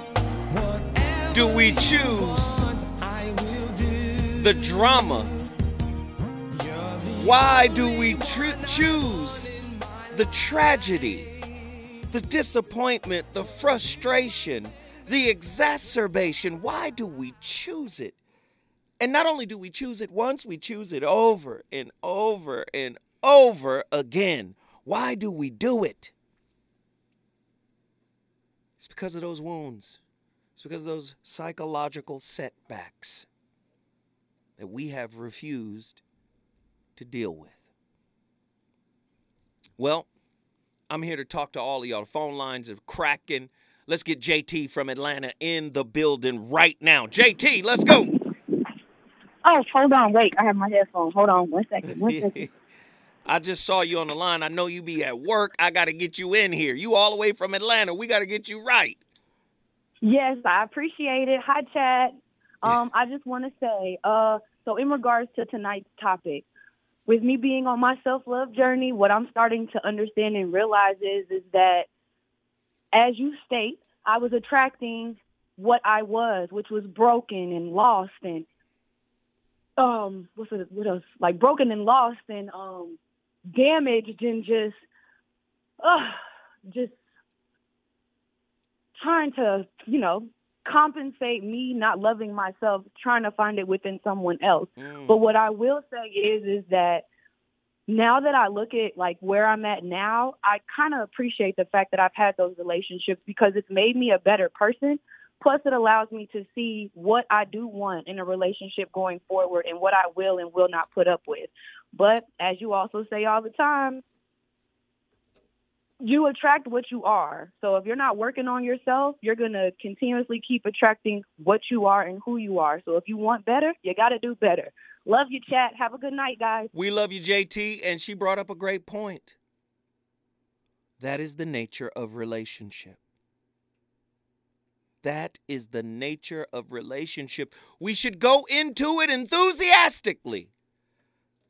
do we choose want, I will do. the drama? Why do we tr- choose the tragedy, the disappointment, the frustration, the exacerbation? Why do we choose it? And not only do we choose it once, we choose it over and over and over again. Why do we do it? It's because of those wounds. It's because of those psychological setbacks that we have refused to deal with. Well, I'm here to talk to all of y'all. The phone lines are cracking. Let's get JT from Atlanta in the building right now. JT, let's go. Oh, hold on, wait. I have my headphones. Hold on, one second. One second. I just saw you on the line. I know you be at work. I got to get you in here. You all the way from Atlanta. We got to get you right. Yes, I appreciate it. Hi, Chad. Um, I just want to say, uh, so in regards to tonight's topic, with me being on my self-love journey, what I'm starting to understand and realize is, is that, as you state, I was attracting what I was, which was broken and lost and um, what's it, what else? Like broken and lost and um, damaged and just, uh, just trying to, you know, compensate me not loving myself, trying to find it within someone else. Mm. But what I will say is, is that now that I look at like where I'm at now, I kind of appreciate the fact that I've had those relationships because it's made me a better person. Plus, it allows me to see what I do want in a relationship going forward and what I will and will not put up with. But as you also say all the time, you attract what you are. So if you're not working on yourself, you're going to continuously keep attracting what you are and who you are. So if you want better, you got to do better. Love you, chat. Have a good night, guys. We love you, JT. And she brought up a great point. That is the nature of relationship. That is the nature of relationship. We should go into it enthusiastically.